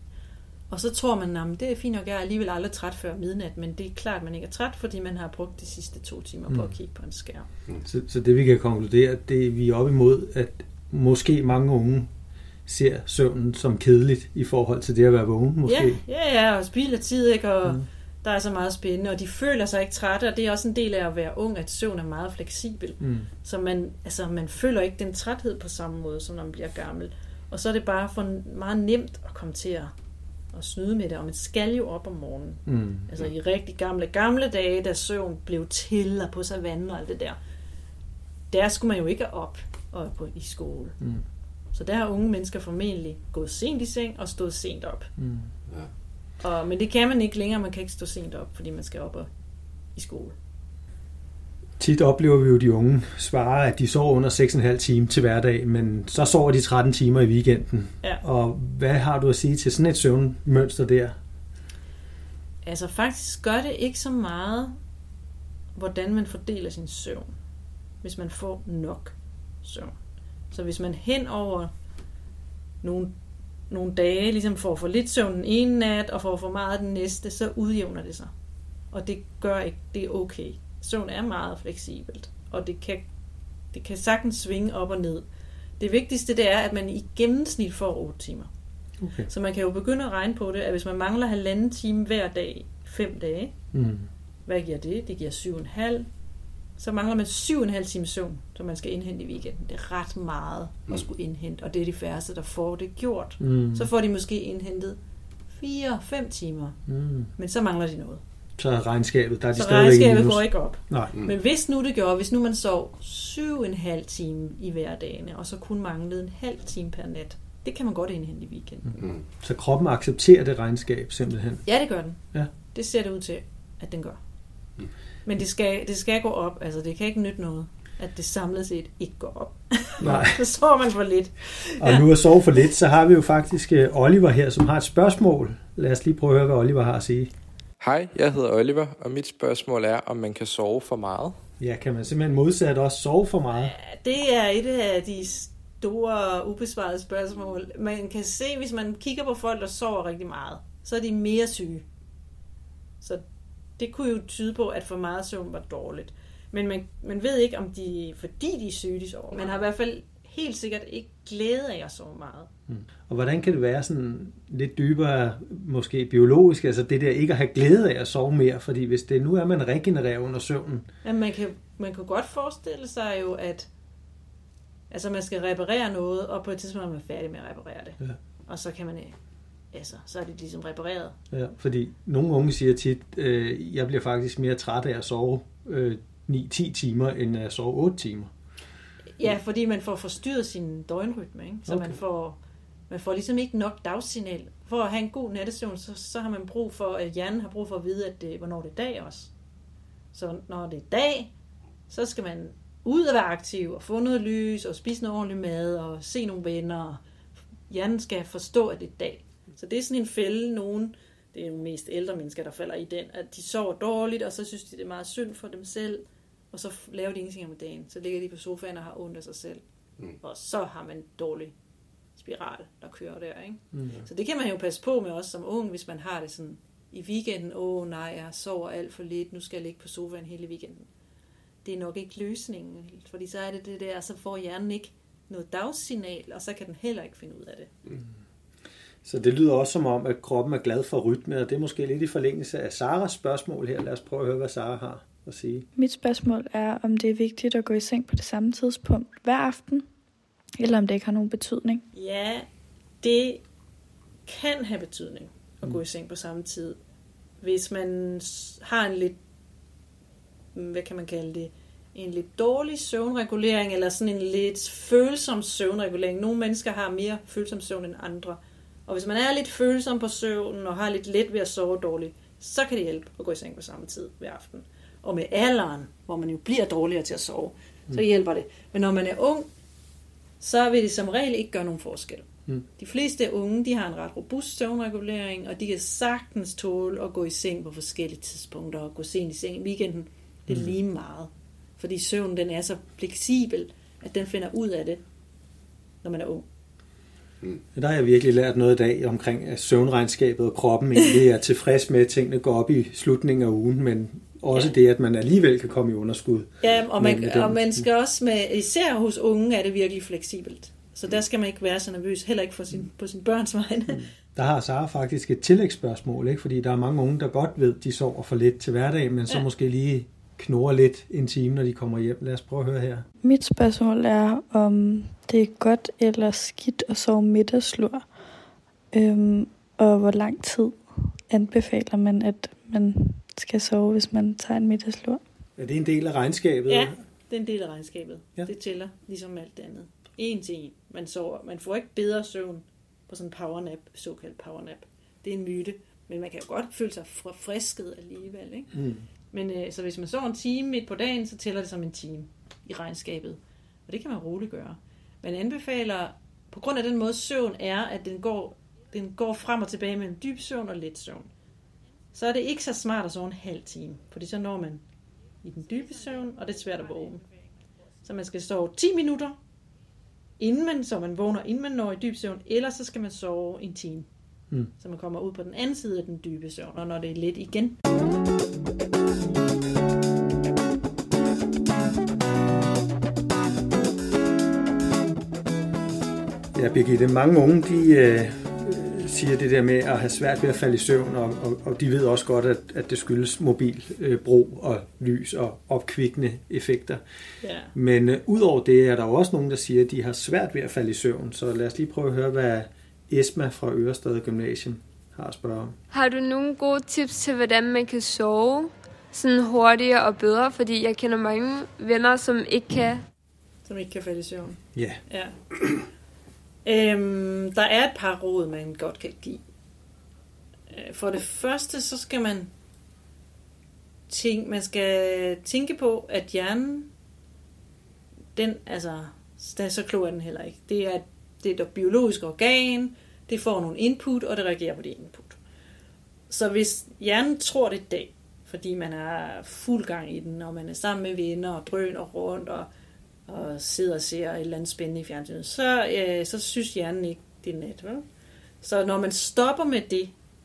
Og så tror man, at det er fint nok, jeg er alligevel aldrig træt før midnat, men det er klart, at man ikke er træt, fordi man har brugt de sidste to timer på Mm. at kigge på en skærm. Så, så det vi kan konkludere, det er, vi er op imod, at måske mange unge ser søvnen som kedeligt i forhold til det at være vågen, måske. Ja, ja, ja, og spilder tid, ikke? Og Mm. Der er så meget spændende, og de føler sig ikke trætte, og det er også en del af at være ung, at søvn er meget fleksibel. Mm. Så man, altså, man føler ikke den træthed på samme måde, som når man bliver gammel. Og så er det bare for meget nemt at komme til at, at snyde med det, og man skal jo op om morgenen. Mm. Altså i rigtig gamle, gamle dage, da søvn blev til og på savannen og alt det der, der skulle man jo ikke op og på, i skole. Mm. Så der har unge mennesker formentlig gået sent i seng og stået sent op. Mm. Og, men det kan man ikke længere, man kan ikke stå sent op, fordi man skal op og, i skole. Tit oplever vi jo de unge svare, at de sover under 6,5 timer til hverdag, men så sover de 13 timer i weekenden. Ja. Og hvad har du at sige til sådan et søvnmønster der? Altså faktisk gør det ikke så meget, hvordan man fordeler sin søvn, hvis man får nok søvn. Så hvis man hen over nogle, nogle dage ligesom får for lidt søvn den ene nat, og får for meget den næste, så udjævner det sig. Og det gør ikke, det er okay. Søvn er meget fleksibelt, og det kan, det kan sagtens svinge op og ned. Det vigtigste det er, at man i gennemsnit får 8 timer. Okay. Så man kan jo begynde at regne på det, at hvis man mangler halvanden time hver dag, fem dage, Mm. hvad giver det? Det giver 7,5. Så mangler man 7,5 timer søvn, som man skal indhente i weekenden. Det er ret meget at skulle indhente, og det er de færreste, der får det gjort. Mm. Så får de måske indhentet 4-5 timer, Mm. men så mangler de noget. Så er regnskabet, der er de Så regnskabet går ikke op. Nej. Mm. Men hvis nu det gjorde, hvis nu man sov 7,5 time i hverdagene, og så kun manglede en halv time per nat, det kan man godt indhente i weekenden. Mm. Så kroppen accepterer det regnskab simpelthen. Ja, det gør den. Ja. Det ser det ud til, at den gør. Mm. Men det skal, det skal gå op. Altså, det kan ikke nytte noget, at det samlet set ikke går op. Nej. så sover man for lidt. Og nu at sove for lidt, så har vi jo faktisk øh, Oliver her, som har et spørgsmål. Lad os lige prøve at høre, hvad Oliver har at sige. Hej, jeg hedder Oliver, og mit spørgsmål er, om man kan sove for meget. Ja, kan man simpelthen modsat også sove for meget? Det er et af de store ubesvarede spørgsmål. Man kan se, hvis man kigger på folk, der sover rigtig meget, så er de mere syge. Så det kunne jo tyde på, at for meget søvn var dårligt. Men man, man ved ikke, om de, fordi de er syge, de sover. Man har i hvert fald helt sikkert ikke glæde af at sove meget. Og hvordan kan det være sådan lidt dybere, måske biologisk, altså det der ikke at have glæde af at sove mere? Fordi hvis det nu er, man regenererer under søvnen, Men man kan, man kan godt forestille sig jo, at altså man skal reparere noget, og på et tidspunkt er man færdig med at reparere det. Ja. Og så kan man, øh, altså, så er det ligesom repareret. ja, fordi nogle unge siger tit, øh, jeg bliver faktisk mere træt af at sove øh, 9-10 timer, end at sove 8 timer. Ja, fordi man får forstyrret sin døgnrytme, ikke? så Okay. man får man får ligesom ikke nok dagsignal. For at have en god nattesøvn, så, så har man brug for, at hjernen har brug for at vide, at det, hvornår det er dag også. Så når det er dag, så skal man ud og være aktiv, og få noget lys, og spise noget ordentlig mad, og se nogle venner. Hjernen skal forstå, at det er dag. Så det er sådan en fælde, nogen, det er jo mest ældre mennesker, der falder i den, at de sover dårligt, og så synes de, det er meget synd for dem selv, og så laver de ingenting om dagen. Så ligger de på sofaen og har ondt af sig selv. Mm. Og så har man en dårlig spiral, der kører der. Ikke? Mm. Så det kan man jo passe på med også som ung, hvis man har det sådan i weekenden. Åh oh, nej, jeg sover alt for lidt, nu skal jeg ligge på sofaen hele weekenden. Det er nok ikke løsningen, fordi så er det det der, så får hjernen ikke noget dagssignal, og så kan den heller ikke finde ud af det. Så det lyder også som om, at kroppen er glad for rytme, og det er måske lidt i forlængelse af Saras spørgsmål her. Lad os prøve at høre, hvad Sara har at sige. Mit spørgsmål er, om det er vigtigt at gå i seng på det samme tidspunkt hver aften, eller om det ikke har nogen betydning. Ja, det kan have betydning at gå i seng på samme tid. Hvis man har en lidt, mm, hvad kan man kalde det, en lidt dårlig søvnregulering, eller sådan en lidt følsom søvnregulering. Nogle mennesker har mere følsom søvn end andre. Og hvis man er lidt følsom på søvnen, og har lidt let ved at sove dårligt, så kan det hjælpe at gå i seng på samme tid hver aften. Og med alderen, hvor man jo bliver dårligere til at sove, så hjælper det. Men når man er ung, så vil det som regel ikke gøre nogen forskel. Mm. De fleste unge, de har en ret robust søvnregulering, og de kan sagtens tåle at gå i seng på forskellige tidspunkter, og gå sent i seng i weekenden. Det er Mm. lige meget. Fordi søvnen den er så fleksibel, at den finder ud af det, når man er ung. Der har jeg virkelig lært noget i dag omkring at søvnregnskabet og kroppen egentlig er tilfreds med, at tingene går op i slutningen af ugen, men også Ja. det, at man alligevel kan komme i underskud. Ja, og man, den- og man skal også med, især hos unge er det virkelig fleksibelt. Så der skal man ikke være så nervøs, heller ikke for sin, på sin børns vegne. Der har Sara faktisk et tillægsspørgsmål, ikke? fordi der er mange unge, der godt ved, de sover for lidt til hverdag, men så Ja. måske lige knurrer lidt en time, når de kommer hjem. Lad os prøve at høre her. Mit spørgsmål er, om det er godt eller skidt at sove middagslur, øhm, og hvor lang tid anbefaler man, at man skal sove, hvis man tager en middagslur. Er det en del af regnskabet? Ja, det er en del af regnskabet. Ja. Ja. Det tæller ligesom alt det andet. En til en. Man, sover. man får ikke bedre søvn på sådan en powernap, såkaldt powernap. Det er en myte, men man kan jo godt føle sig forfrisket alligevel. Ikke? Mm. Men øh, så hvis man sover en time midt på dagen, så tæller det som en time i regnskabet. Og det kan man roligt gøre. Man anbefaler, på grund af den måde søvn er, at den går, den går frem og tilbage mellem dyb søvn og let søvn. Så er det ikke så smart at sove en halv time, fordi så når man i den dybe søvn, og det er svært at vågne. Så man skal sove 10 minutter, inden man, så man vågner, inden man når i dyb søvn, eller så skal man sove en time. Mm. Så man kommer ud på den anden side af den dybe søvn, og når det er let igen. Ja, Birgitte, mange unge, de øh, siger det der med at have svært ved at falde i søvn, og, og, og de ved også godt, at, at det skyldes mobilbrug øh, brug og lys og opkvikkende effekter. Ja. Men øh, udover det er der jo også nogen, der siger, at de har svært ved at falde i søvn. Så lad os lige prøve at høre, hvad Esma fra Ørestad Gymnasium har at spørge om. Har du nogle gode tips til, hvordan man kan sove sådan hurtigere og bedre? Fordi jeg kender mange venner, som ikke kan. Som ikke kan falde i søvn. Ja, Ja øhm, der er et par råd, man godt kan give. Øh, for det første, så skal man tænke, man skal tænke på, at hjernen, den, altså, den, så klog er den heller ikke. Det er, det er et biologisk organ, det får nogle input, og det reagerer på det input. Så hvis hjernen tror det i dag, fordi man er fuld gang i den, og man er sammen med venner og drøner rundt, og og sidder og ser et eller andet spændende i fjernsynet, så, øh, så synes hjernen ikke, det er net. Vel? Så når man stopper med det,